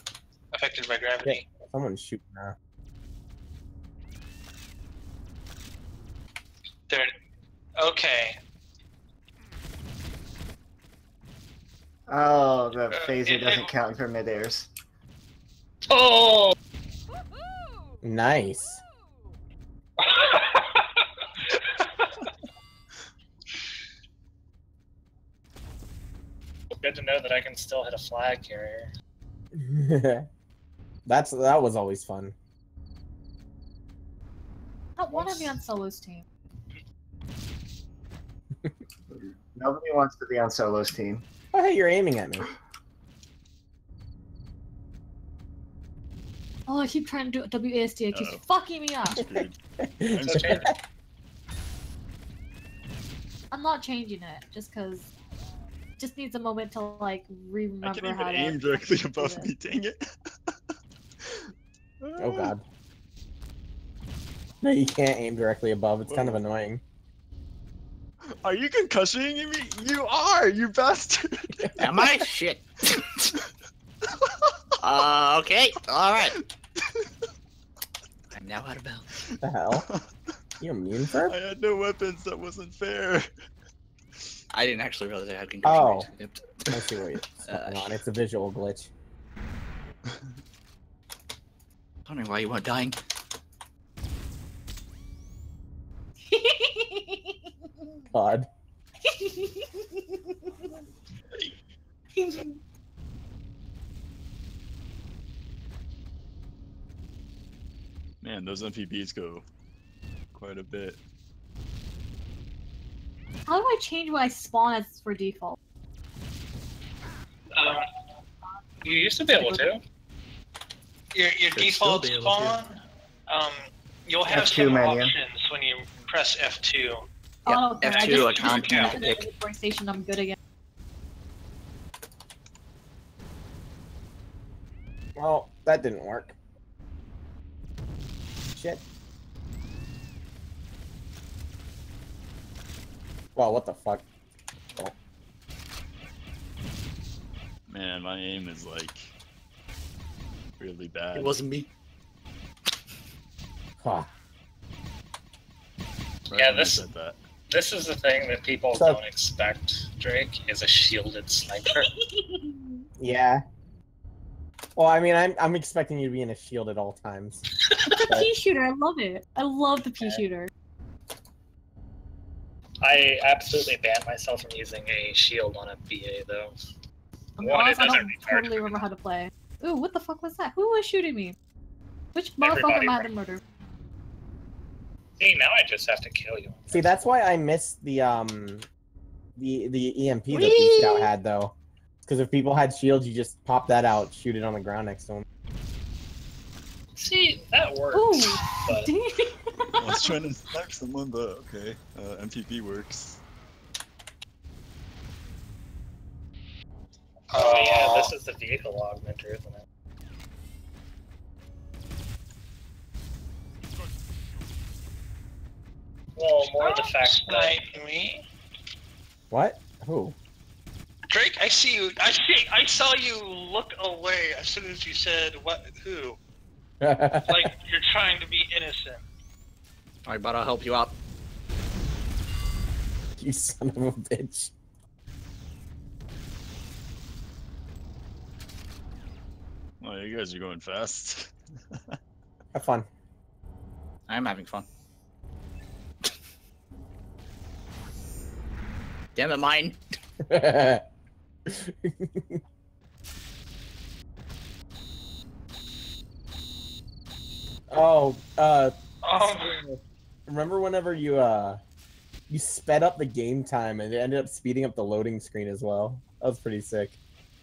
affected by gravity. Someone's shooting now. They're okay. Oh, the Uh, phaser it- doesn't it- count for mid-airs. Oh! Nice. Good to know that I can still hit a flag carrier. That's that was always fun. I want to be on Solo's team. Nobody wants to be on Solo's team. Oh hey, you're aiming at me. Oh, I keep trying to do WASD. It keeps Uh-oh. fucking me up. Screwed. It's okay. I'm not changing it just because. Just needs a moment to like I remember can how even to aim directly above this. me, dang it. Oh god. No, you can't aim directly above. It's kind of annoying. Are you concussioning me? You are, you bastard. Am I? Shit. uh, okay. All right. I'm now out of bounds. What the hell? You immune for? I had no weapons. That wasn't fair. I didn't actually realize I had concussion. Oh. rates. I see what you're Uh, on. It's a visual glitch. Wondering why you weren't dying. God. Man, those MPBs go quite a bit. How do I change what I spawn as for default? Um, you used to be able to. Your your Should still default be able to. spawn, um, you'll have F2 some menu. options when you press F2. Oh, okay. I F2 just account changed it can pick. station. I'm good again. Well, that didn't work. Shit. Well, what the fuck? Man, my aim is like really bad. It wasn't me. Huh. Right Yeah, this- said that. This is the thing that people So- don't expect, Drake, is a shielded sniper. Yeah. Well, I mean, I'm I'm expecting you to be in a shield at all times. the pea shooter. I love it. I love the pea Okay. shooter. I absolutely banned myself from using a shield on a BA, though. I'm One, it honest, I don't require totally remember how to play. Ooh, what the fuck was that? Who was shooting me? Which motherfucker Everybody am I right. to murder? See, now I just have to kill you. See, that's why I missed the um, the the EMP that the scout had though, because if people had shields, you just pop that out, shoot it on the ground next to them. See, that works. Ooh. But I was trying to snipe someone, but okay. Uh, MPB works. oh yeah, this is the vehicle augmenter, isn't it? Well, more the fact that me. What? Who? Drake, I see you. I see. I saw you look away as soon as you said what? Who? Like you're trying to be innocent. Alright, but I'll help you out. you son of a bitch. Oh, you guys are going fast. Have fun. I'm having fun. Damn it, mine. oh, uh, Oh, remember whenever you uh, you sped up the game time and it ended up speeding up the loading screen as well. That was pretty sick.